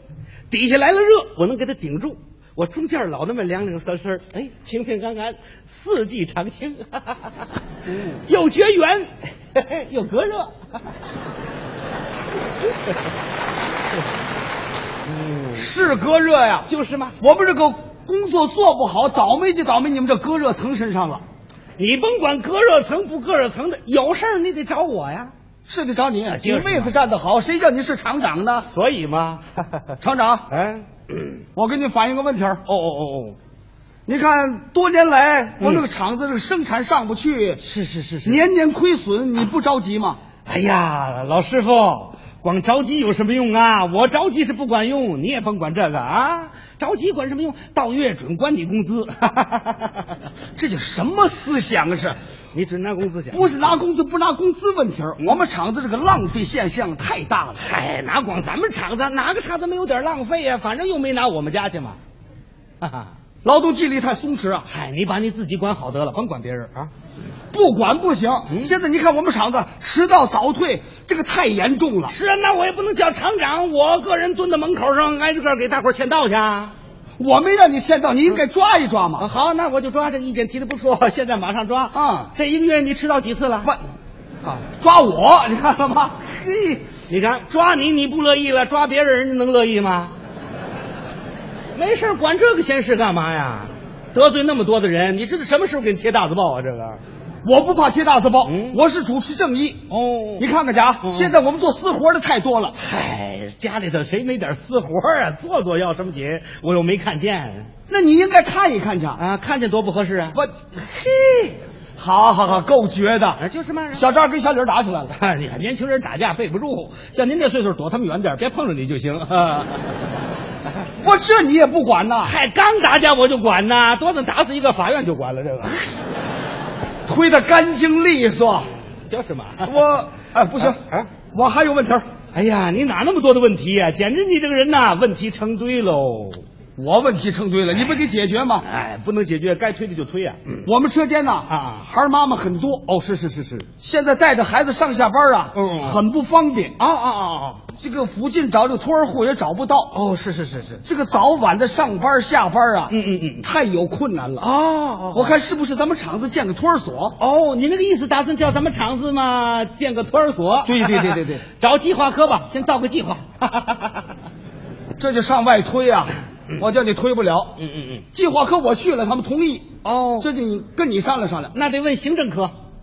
底下来了热，我能给它顶住。我中间老那么两两三三儿，哎，平平安安，四季常青，又绝缘，又隔热。是隔热呀？就是嘛，我们这个工作做不好，倒霉就倒霉你们这隔热层身上了。你甭管隔热层不隔热层的，有事儿你得找我呀。是得找你，你哎就是嘛位子站得好，谁叫你是厂长呢？所以 嘛，厂长，哎，我跟你反映个问题儿。哦哦哦哦，你看，多年来嗯我这个厂子这个生产上不去，是是是是。年年亏损，你不着急吗？哎呀，老师傅，光着急有什么用啊？我着急是不管用，你也甭管这个啊！着急管什么用？到月准管你工资， 这叫什么思想啊？是你准拿工资去？不是拿工资不拿工资问题儿？我们厂子这个浪费现象太大了。哎嗨，哪光咱们厂子，哪个厂子没有点浪费呀、反正又没拿我们家去嘛。哈哈，劳动纪律太松弛啊，嗨，你把你自己管好得了，甭管别人啊。不管不行。嗯现在你看我们厂子迟到早退，这个太严重了。是啊，那我也不能叫厂长，我个人蹲在门口上挨着个儿给大伙儿签到去啊。我没让你签到，你应该抓一抓嘛。啊，好，那我就抓这个意见提的不错，现在马上抓啊这一个月你迟到几次了？万啊，抓我，你看了吗？嘿，你看，抓你你不乐意了，抓别人人家能乐意吗？没事儿管这个闲事干嘛呀？得罪那么多的人，你这是什么时候给你贴大字报啊？这个我不怕贴大字报，嗯我是主持正义。哦你，看看去啊，嗯现在我们做私活的太多了。嗨，哎家里头谁没点私活儿啊？做做要什么紧？我又没看见那你应该看一看去。啊，看见多不合适啊！我嘿，好好好，够绝的。啊就是嘛小张跟小李打起来了。 啊，你看年轻人打架背不住，像您这岁数，躲他们远点儿，别碰着你就行。 我这你也不管呐？嗨，刚打架我就管呐，多的打死一个，法院就管了。这个推得干净 利索。就是嘛， 我哎，不行啊啊我还有问题儿。哎呀，你哪那么多的问题呀、简直你这个人呐，问题成堆喽！我问题成堆了，你不给解决吗？哎，不能解决，该推的就推呀、我们车间呐，啊孩儿妈妈很多，哦，是是是是，现在带着孩子上下班啊，嗯嗯很不方便。哦哦这个附近找这个托儿户也找不到，哦哦，是是是是，这个早晚的上班下班啊，嗯嗯嗯，太有困难了。哦我看是不是咱们厂子建个托儿所？哦，你那个意思打算叫咱们厂子嘛建个托儿所？对对对对对 找计划科吧，先造个计划。 这就上外推啊，我叫你推不了。嗯嗯计划科我去了，他们同意，嗯，哦，这就你跟你商量商量。那得问行政科。